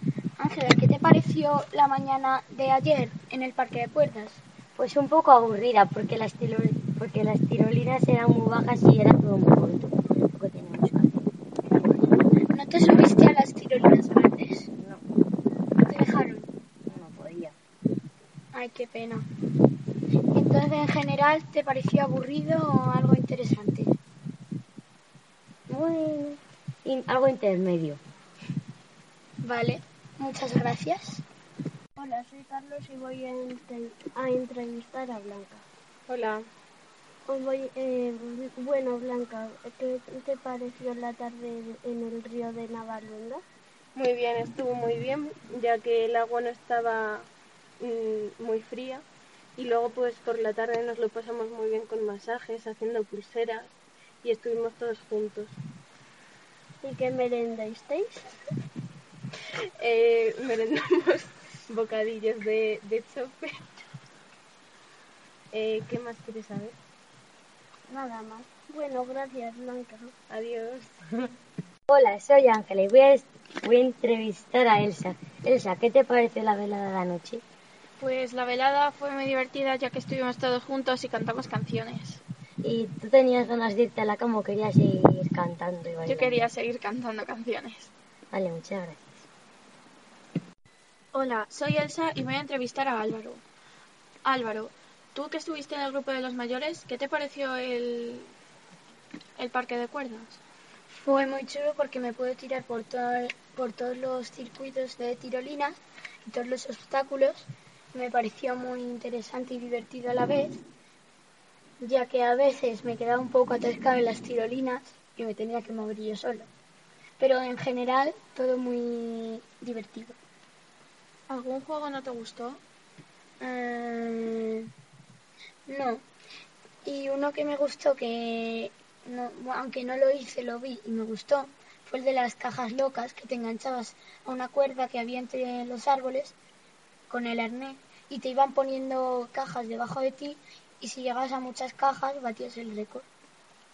Ángela, ¿qué te pareció la mañana de ayer en el Parque de Puertas? Pues un poco aburrida porque las, tiro- porque las tirolinas eran muy bajas y era todo muy bonito. Tampoco tenía mucho arte. Era aburrido. ¿No te subiste a las tirolinas verdes? No, ¿Te dejaron? no podía. Ay, qué pena. Entonces, en general, ¿te pareció aburrido o algo interesante? Bueno, y algo intermedio. Vale, muchas gracias. Hola, soy Carlos y voy a, entre- a entrevistar a Blanca. Hola, Os voy- eh, bueno, Blanca, ¿qué te pareció la tarde en el río de Navalunda? muy bien, estuvo muy bien, ya que el agua no estaba mm, muy fría y luego pues por la tarde nos lo pasamos muy bien con masajes, haciendo pulseras y estuvimos todos juntos. ¿Y qué merendasteis? Eh, merendamos bocadillos de, de chope. Eh, ¿Qué más quieres saber? Nada más. Bueno, gracias, Blanca. Adiós. Hola, soy Ángela y voy a, voy a entrevistar a Elsa. Elsa, ¿qué te pareció la velada de la noche? Pues la velada fue muy divertida ya que estuvimos todos juntos y cantamos canciones. ¿Y tú tenías ganas de irte a la cama o querías seguir cantando y bailando? Yo quería seguir cantando canciones. Vale, muchas gracias. Hola, soy Elsa y voy a entrevistar a Álvaro. Álvaro, tú que estuviste en el grupo de los mayores, ¿qué te pareció el, el parque de cuerdas? Fue muy chulo porque me pude tirar por, todo- por todos los circuitos de tirolinas y todos los obstáculos. Me pareció muy interesante y divertido a la vez, ya que a veces me quedaba un poco atascado en las tirolinas y me tenía que mover yo solo. Pero en general todo muy divertido. ¿Algún juego no te gustó? Mm, no. Y uno que me gustó, que no, aunque no lo hice, lo vi y me gustó, fue el de las cajas locas que te enganchabas a una cuerda que había entre los árboles con el arnés y te iban poniendo cajas debajo de ti y si llegabas a muchas cajas batías el récord.